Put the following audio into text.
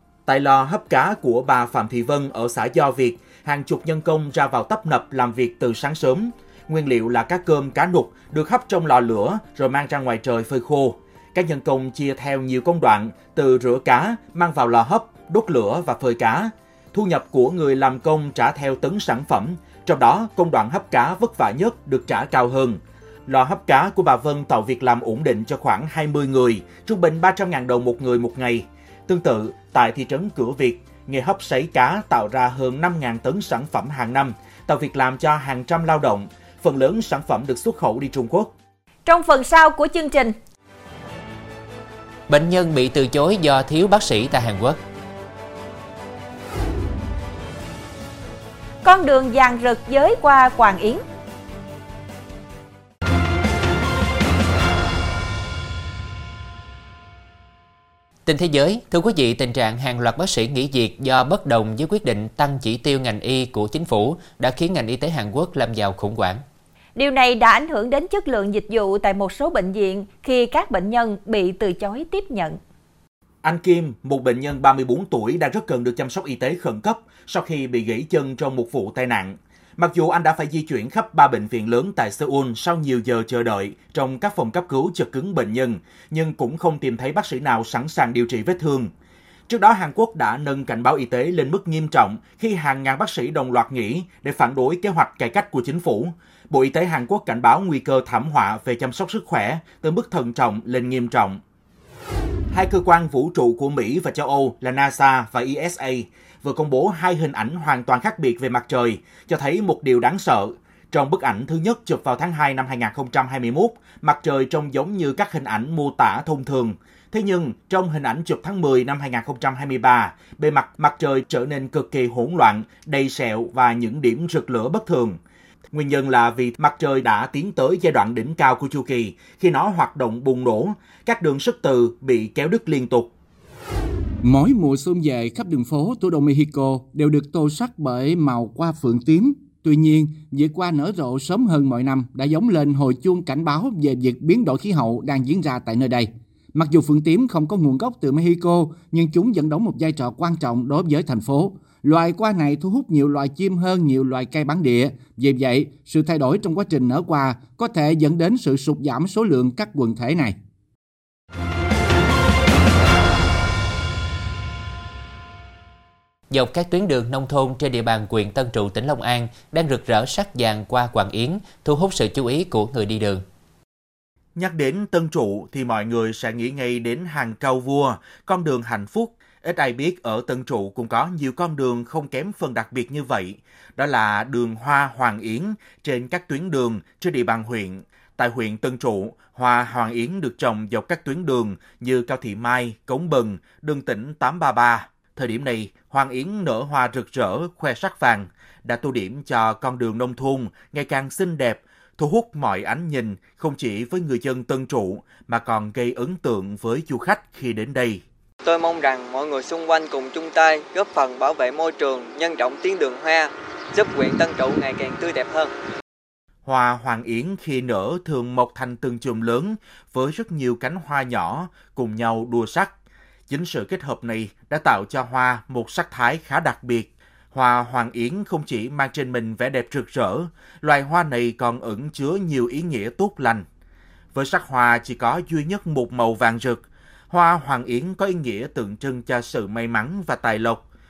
Tại lò hấp cá của bà Phạm Thị Vân ở xã Do Việt, hàng chục nhân công ra vào tấp nập làm việc từ sáng sớm. Nguyên liệu là cá cơm, cá nục được hấp trong lò lửa rồi mang ra ngoài trời phơi khô. Các nhân công chia theo nhiều công đoạn từ rửa cá, mang vào lò hấp, đốt lửa và phơi cá. Thu nhập của người làm công trả theo tấn sản phẩm, trong đó công đoạn hấp cá vất vả nhất được trả cao hơn. Lò hấp cá của bà Vân tạo việc làm ổn định cho khoảng 20 người, trung bình 300.000 đồng một người một ngày. Tương tự, tại thị trấn Cửa Việt, nghề hấp sấy cá tạo ra hơn 5.000 tấn sản phẩm hàng năm, tạo việc làm cho hàng trăm lao động. Phần lớn sản phẩm được xuất khẩu đi Trung Quốc. Trong phần sau của chương trình, Bệnh nhân bị từ chối do thiếu bác sĩ tại Hàn Quốc. con đường vàng rực giới qua Hoàng Yến. Tin thế giới, thưa quý vị, tình trạng hàng loạt bác sĩ nghỉ việc do bất đồng với quyết định tăng chỉ tiêu ngành y của chính phủ đã khiến ngành y tế Hàn Quốc lâm vào khủng hoảng. Điều này đã ảnh hưởng đến chất lượng dịch vụ tại một số bệnh viện khi các bệnh nhân bị từ chối tiếp nhận. Anh Kim, một bệnh nhân 34 tuổi đang rất cần được chăm sóc y tế khẩn cấp sau khi bị gãy chân trong một vụ tai nạn. Mặc dù anh đã phải di chuyển khắp ba bệnh viện lớn tại Seoul sau nhiều giờ chờ đợi trong các phòng cấp cứu chật cứng bệnh nhân, nhưng cũng không tìm thấy bác sĩ nào sẵn sàng điều trị vết thương. Trước đó, Hàn Quốc đã nâng cảnh báo y tế lên mức nghiêm trọng khi hàng ngàn bác sĩ đồng loạt nghỉ để phản đối kế hoạch cải cách của chính phủ. Bộ Y tế Hàn Quốc cảnh báo nguy cơ thảm họa về chăm sóc sức khỏe từ mức thận trọng lên nghiêm trọng. Hai cơ quan vũ trụ của Mỹ và châu Âu là NASA và ESA vừa công bố hai hình ảnh hoàn toàn khác biệt về mặt trời, cho thấy một điều đáng sợ. Trong bức ảnh thứ nhất chụp vào tháng 2 năm 2021, mặt trời trông giống như các hình ảnh mô tả thông thường. Thế nhưng, trong hình ảnh chụp tháng 10 năm 2023, bề mặt mặt trời trở nên cực kỳ hỗn loạn, đầy sẹo và những điểm rực lửa bất thường. Nguyên nhân là vì mặt trời đã tiến tới giai đoạn đỉnh cao của chu kỳ. Khi nó hoạt động bùng nổ, các đường sức từ bị kéo đứt liên tục. Mỗi mùa xuân về, khắp đường phố thủ đô Mexico đều được tô sắc bởi màu qua phượng tím. Tuy nhiên, việc qua nở rộ sớm hơn mọi năm đã giống lên hồi chuông cảnh báo về việc biến đổi khí hậu đang diễn ra tại nơi đây. Mặc dù phượng tím không có nguồn gốc từ Mexico, nhưng chúng vẫn đóng một vai trò quan trọng đối với thành phố. Loài hoa này thu hút nhiều loài chim hơn nhiều loài cây bản địa. Vì vậy, sự thay đổi trong quá trình nở hoa có thể dẫn đến sự sụt giảm số lượng các quần thể này. Dọc các tuyến đường nông thôn trên địa bàn huyện Tân Trụ, tỉnh Long An đang rực rỡ sắc vàng qua Quảng Yến, thu hút sự chú ý của người đi đường. Nhắc đến Tân Trụ thì mọi người sẽ nghĩ ngay đến hàng cao vua, con đường hạnh phúc. Ít ai biết ở Tân Trụ cũng có nhiều con đường không kém phần đặc biệt như vậy. Đó là đường Hoa Hoàng Yến trên các tuyến đường trên địa bàn huyện. Tại huyện Tân Trụ, hoa Hoàng Yến được trồng dọc các tuyến đường như Cao Thị Mai, Cống Bần, đường tỉnh 833. Thời điểm này, Hoàng Yến nở hoa rực rỡ, khoe sắc vàng, đã tô điểm cho con đường nông thôn ngày càng xinh đẹp, thu hút mọi ánh nhìn không chỉ với người dân Tân Trụ mà còn gây ấn tượng với du khách khi đến đây. Tôi mong rằng mọi người xung quanh cùng chung tay góp phần bảo vệ môi trường, nhân trọng tuyến đường hoa, giúp huyện Tân Trụ ngày càng tươi đẹp hơn. Hoa Hoàng Yến khi nở thường mọc thành từng chùm lớn với rất nhiều cánh hoa nhỏ cùng nhau đua sắc. Chính sự kết hợp này đã tạo cho hoa một sắc thái khá đặc biệt. Hoa Hoàng Yến không chỉ mang trên mình vẻ đẹp rực rỡ, loài hoa này còn ẩn chứa nhiều ý nghĩa tốt lành. Với sắc hoa chỉ có duy nhất một màu vàng rực, hoa Hoàng Yến có ý nghĩa tượng trưng cho sự may mắn và tài lộc.